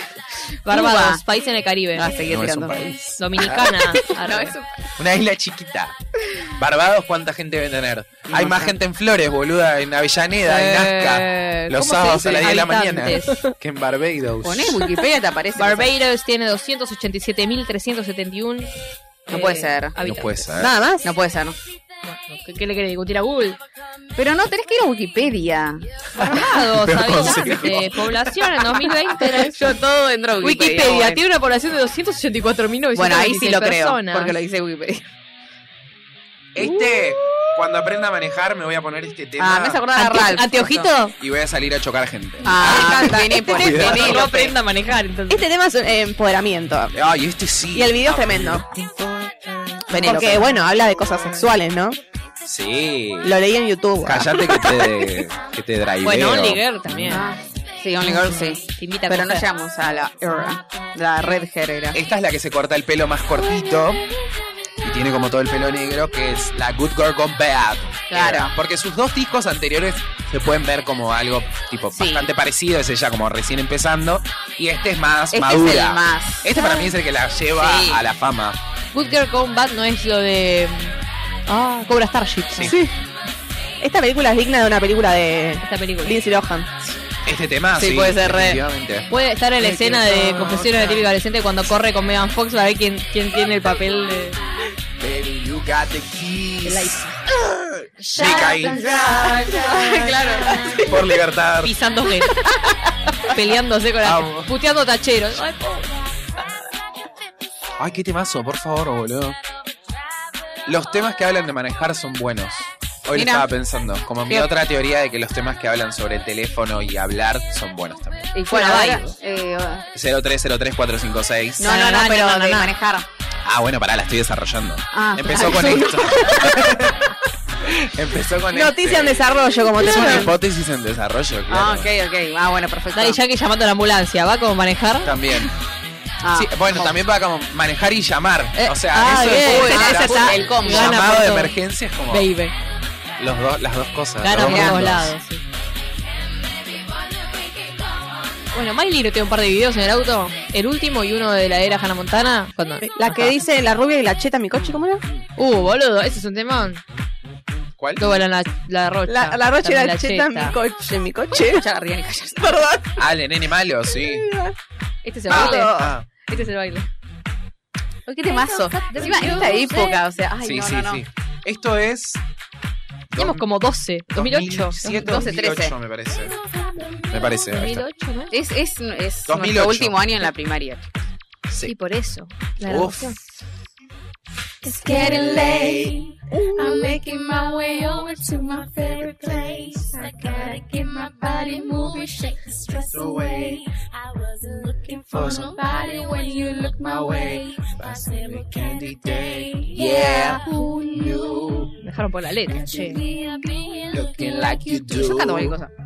Barbados, país en el Caribe. No, seguí No es un tirando. país. Dominicana. Ah, No, arre. es un país. Una isla chiquita. Barbados, ¿cuánta gente deben tener? Hay más gente en Flores, boluda, en Avellaneda, en Eh, Nazca, los ¿cómo se sábados a las 10 dice? de la mañana, Habitantes. que en Barbados. Ponés Wikipedia, te aparece. Barbados tiene 287.371. No eh, puede ser. No No habitantes. puede ser. Nada más. No puede ser, ¿no? Bueno, ¿Qué, qué le querés discutir a Google? Pero no, tenés que ir a Wikipedia. Barbados, Pero habitantes, consejo. población en 2020. era- Yo todo dentro de Wikipedia. Wikipedia bueno. tiene una población de 284.926 Bueno, ahí sí lo creo. personas. Porque lo dice Wikipedia. Este cuando aprenda a manejar me voy a poner este tema Uh. Ah, me hace acordar a Ante- Ralph. ¿Anteojito? y voy a salir a chocar gente. Ah, encanta. vení, por- Este tema vení, no lo sé. a manejar, entonces. Este tema es eh, empoderamiento. Ay, este sí. Y el video es tremendo. Penélope. Porque, bueno, habla de cosas sexuales, ¿no? Sí. Lo leí en YouTube. Callate que te, que te driveo. Bueno, Only Girl también. Ah, sí, Only Girl sí. Te invita a Pero no coger. llegamos a la era. La Red Hair era. Esta es la que se corta el pelo más cortito y tiene como todo el pelo negro, que es la Good Girl Gone Bad. Claro. Era. Porque sus dos discos anteriores se pueden ver como algo tipo Sí. bastante parecido, es ella como recién empezando y este es más Este madura. es el más. Ah. Este para mí es el que la lleva Sí. a la fama. Good Girl Gone Bad no es lo de. Ah, Cobra Starship. ¿no? Sí. Sí. Esta película es digna de una película de Esta película. Lindsay Lohan. Este tema Sí, sí, puede ser re. definitivamente. Puede estar en la Ay, escena qué de cosa. Confesiones de típico adolescente cuando corre con Megan Fox para ver quién, quién tiene el papel de. Baby, you got the keys. La Sí, caí claro. por libertad. Pisando gente. Peleándose con la. Vamos. Puteando tacheros. Ay, Ay, qué temazo, por favor, boludo. Los temas que hablan de manejar son buenos. Hoy lo Mira. estaba pensando, como mi Bien. otra teoría de que los temas que hablan sobre el teléfono y hablar son buenos también. Y Bueno, ahora, bye. eh, Sí. 0303456. no, no, no, No, pero no, no, de no. manejar. Ah, bueno, pará, la estoy desarrollando. Ah. Empezó con esto. Empezó con esto. Noticia en desarrollo, como te Es una ponen. hipótesis en desarrollo, claro. Ah, ok, ok. Ah, bueno, perfecto. Daddy Yankee llamando a la ambulancia. ¿Va como manejar? También. Ah, Sí, bueno, como- también va como manejar y llamar. Eh, o sea, ah, eso bien, es esa está- el combo. gana llamado por de todo. emergencia es como Baby. los dos, las dos cosas. Gana los por dos todos mundos. lados. sí. Bueno, Miley no tiene un par de videos en el auto. El último y uno de la era Hannah Montana. Cuando... La que dice la rubia y la cheta, mi coche, ¿cómo era? Uh, boludo, ese es un temón. ¿Cuál? Luego la, la, la rocha. La, la rocha y También la, cheta, mi coche, mi coche. Ya la ríen y callan. Perdón. Ah, el nene malo, sí. Este es el baile. Ah. Ah, Este es el baile. Ay, Qué temazo. Encima, esta época, o sea, ay, sí, no, sí, no, no. sí. Esto es. Teníamos dos- como 12. 2008. 2007, 12, 13. 2008, me parece. Me parece. ahí está. 2008, ¿no? Es, es, es 2008. nuestro último año en la primaria. Sí, Sí. por eso. La Uf. grabación. It's getting late. I'm making my way over to my favorite place. I gotta get my body moving, shake the stress away. I wasn't looking for nobody when you looked my way. My silver candy day. Yeah, who knew? Me Dejaron por la letra, che. Yeah, me Looking like you do. Yo canto cualquier cosa.